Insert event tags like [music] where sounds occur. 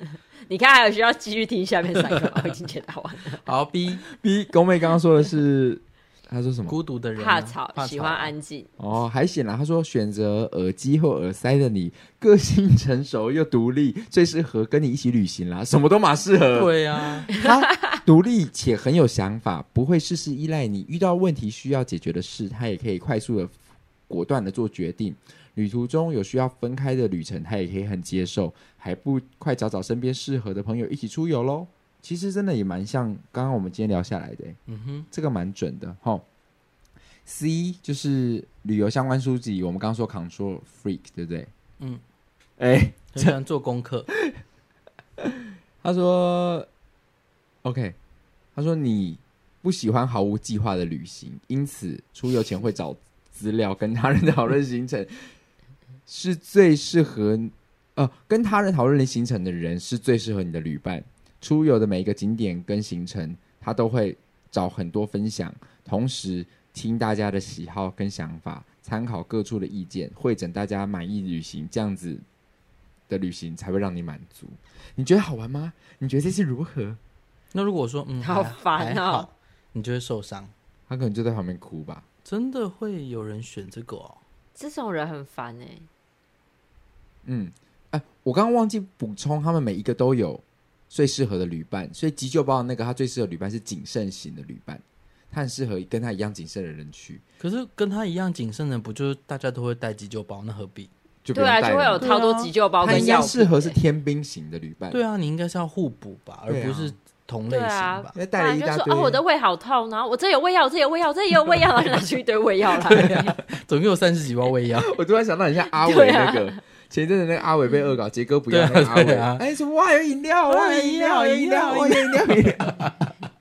你看，还有需要继续听下面三个吗？我已经解答完了。好 B B 宫妹刚刚说的是，他说什么？孤独的人啊 [laughs] 怕吵，喜欢啊安静。哦，还显然他说选择耳机或耳塞的你，个性成熟又独立，最适合跟你一起旅行啦，什么都蛮适合。对啊，他独立且很有想法，不会事事依赖你，遇到问题需要解决的事，他也可以快速的、果断的做决定。旅途中有需要分开的旅程，他也可以很接受，还不快找找身边适合的朋友一起出游喽？其实真的也蛮像刚刚我们今天聊下来的、欸嗯哼，这个蛮准的哈。C 就是旅游相关书籍，我们刚刚说 Control Freak 对不对？嗯，哎、很喜欢做功课。他说 OK，他说你不喜欢毫无计划的旅行，因此出游前会找资料跟他人讨论行程，是最适合呃跟他人讨论行程的人是最适合你的旅伴。出游的每一个景点跟行程，他都会找很多分享，同时听大家的喜好跟想法，参考各处的意见，会诊大家满意旅行，这样子的旅行才会让你满足。你觉得好玩吗？你觉得这次如何？那如果我说嗯，好还烦哦，还好你就会受伤。他可能就在旁边哭吧。真的会有人选这个哦？这种人很烦哎、嗯，哎、我刚刚忘记补充，他们每一个都有最适合的旅伴，所以急救包的那个他最适合的旅伴是谨慎型的旅伴，他很适合跟他一样谨慎的人去，可是跟他一样谨慎的，不就是大家都会带急救包？那何必？就不对用带了啊，就会有嘛超多急救包他跟应药该品适合是欸天兵型的旅伴，对啊，你应该是要互补吧，而对啊不是同类对型啊吧，因？哎为带了一大不然就堆。说哦，我的胃好痛，然后我这有胃药，我这有胃药，我这也有胃药，然后就拿出一堆 [laughs] 胃药来。啊 [laughs] 总共有三十几包胃药，我突然想到，你像阿伟那个、前一阵子那个阿伟被恶搞，杰哥不要那对啊个阿伟，对啊哎、什么哇有饮料，哇哇有有饮饮料，料有饮料，哇有饮料， [laughs] 有饮料。